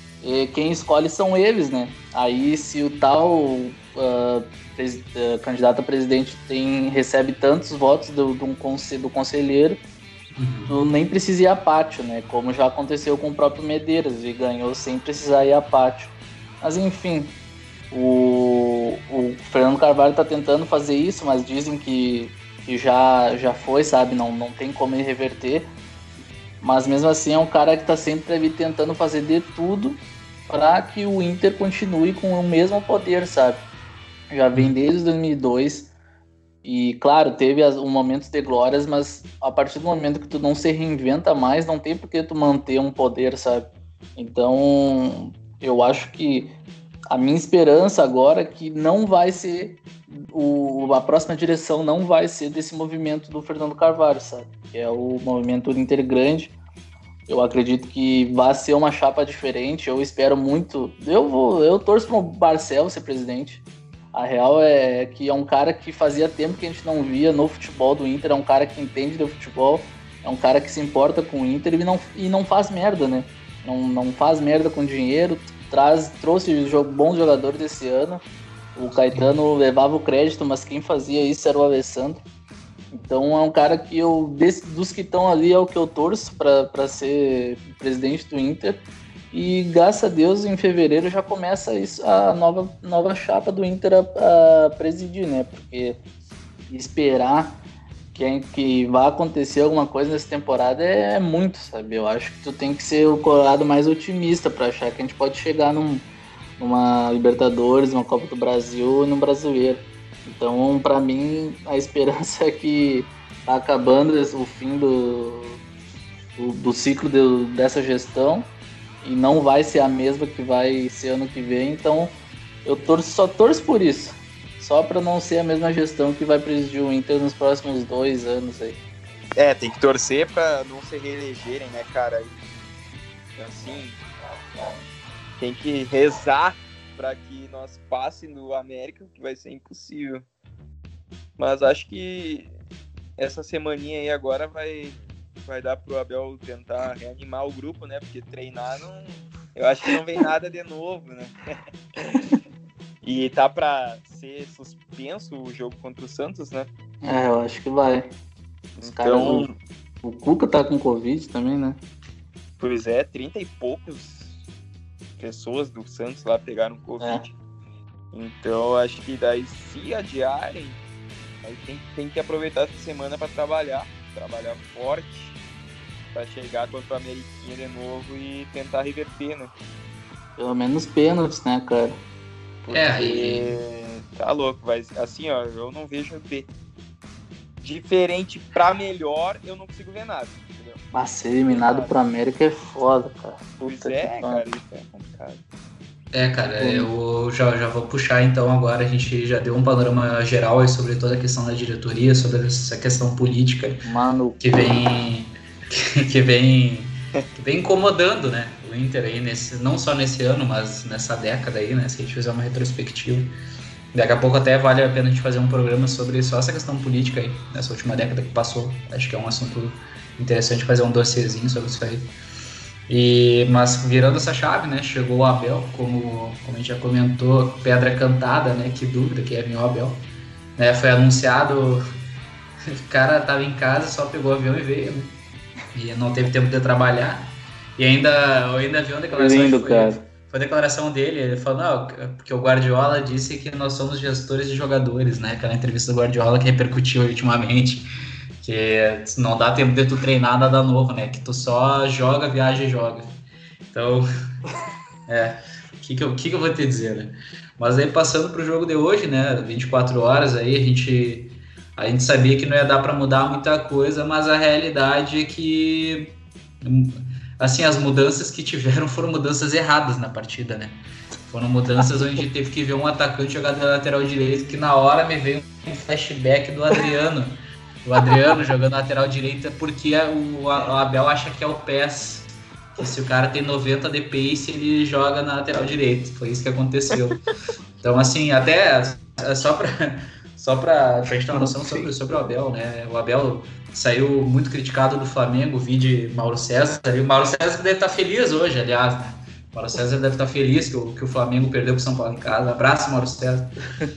quem escolhe são eles, né? Aí se o tal uh, uh, candidato a presidente tem, recebe tantos votos do, do, do conselheiro, uhum. nem precisa ir a pátio, né? Como já aconteceu com o próprio Medeiros, e ganhou sem precisar ir a pátio. Mas enfim, o, o Fernando Carvalho está tentando fazer isso, mas dizem que, que já, já foi, sabe? Não, não tem como ele reverter. Mas mesmo assim é um cara que está sempre ali tentando fazer de tudo para que o Inter continue com o mesmo poder, sabe? Já vem desde 2002 e, claro, teve um momento de glórias, mas a partir do momento que tu não se reinventa mais, não tem por que tu manter um poder, sabe? Então, eu acho que a minha esperança agora é que não vai ser o, a próxima direção não vai ser desse movimento do Fernando Carvalho, sabe? Que é o movimento Inter Grande eu acredito que vai ser uma chapa diferente. Eu espero muito. Eu vou, eu torço para o Barcel ser presidente. A real é que é um cara que fazia tempo que a gente não via no futebol do Inter. É um cara que entende do futebol. É um cara que se importa com o Inter e não, e não faz merda, né? Não, não faz merda com dinheiro. Traz, trouxe bons jogadores esse ano. O Caetano levava o crédito, mas quem fazia isso era o Alessandro. Então é um cara que eu, desse, dos que estão ali, é o que eu torço para ser presidente do Inter. E graças a Deus, em fevereiro já começa isso, a nova, nova chapa do Inter a, a presidir, né? Porque esperar que, que vai acontecer alguma coisa nessa temporada é, é, muito, sabe? Eu acho que tu tem que ser o Colorado mais otimista para achar que a gente pode chegar num, numa Libertadores, uma Copa do Brasil e num Brasileiro. Então, para mim, a esperança é que tá acabando o fim do, do, do ciclo de, dessa gestão e não vai ser a mesma que vai ser ano que vem. Então, eu torço, só torço por isso. Só para não ser a mesma gestão que vai presidir o Inter nos próximos dois anos aí. É, tem que torcer para não se reelegerem, né, cara? E, assim, tem que rezar para que nós passe no América, que vai ser impossível. Mas acho que essa semaninha aí agora vai vai dar pro Abel tentar reanimar o grupo, né? Porque treinar não, eu acho que não vem nada de novo, né? e tá para ser suspenso o jogo contra o Santos, né? É, eu acho que vai. Os então, caras, o Cuca tá com Covid também, né? Pois é, 30 e poucos pessoas do Santos lá pegaram Covid. É. Então acho que daí se adiarem, aí tem, tem que aproveitar essa semana para trabalhar, trabalhar forte para chegar contra o Ameriquinha de novo e tentar reverter, né? Pelo menos pênaltis, né, cara? Porque é, aí. Tá louco, mas assim, ó, eu não vejo de... diferente para melhor, eu não consigo ver nada. Mas ser eliminado pro América é foda, cara. Pois é, cara, isso é complicado. É, cara, eu já, já vou puxar então agora. A gente já deu um panorama geral sobre toda a questão da diretoria, sobre essa questão política Mano. que vem que vem que vem incomodando, né? Inter aí nesse, não só nesse ano, mas nessa década aí, né? Se a gente fizer uma retrospectiva. Daqui a pouco até vale a pena a gente fazer um programa sobre só essa questão política aí, nessa última década que passou. Acho que é um assunto interessante fazer um dossiêzinho sobre isso aí. E, mas virando essa chave, né? Chegou o Abel, como, como a gente já comentou, pedra cantada, né? Que dúvida que ia vir o Abel. Né, foi anunciado, o cara tava em casa, só pegou o avião e veio, né? E não teve tempo de trabalhar. E ainda, eu ainda vi uma declaração. Lindo, foi, cara. Foi a declaração dele, ele falou, não, porque o Guardiola disse que nós somos gestores de jogadores, né? Aquela entrevista do Guardiola que repercutiu ultimamente que não dá tempo de tu treinar nada novo, né? Que tu só joga, viaja e joga. Então, é, o que, que, eu, que, que eu vou te dizer, né? Mas aí passando para o jogo de hoje, né? 24 horas aí, a gente, a gente sabia que não ia dar para mudar muita coisa, mas a realidade é que assim, as mudanças que tiveram foram mudanças erradas na partida, né? Foram mudanças onde teve que ver um atacante jogar na lateral direito, que na hora me veio um flashback do Adriano. o Adriano jogando lateral direita, porque o, Abel acha que é o PES. Que se o cara tem 90 de pace, ele joga na lateral direita. Foi isso que aconteceu. Então, assim, até é só pra, só pra gente ter uma noção sobre, sobre o Abel, né? O Abel saiu muito criticado do Flamengo, vi de Mauro César. E o Mauro César deve estar feliz hoje, aliás, né? Mauro César deve estar feliz que o, que o Flamengo perdeu para o São Paulo em casa. Abraço, Mauro César,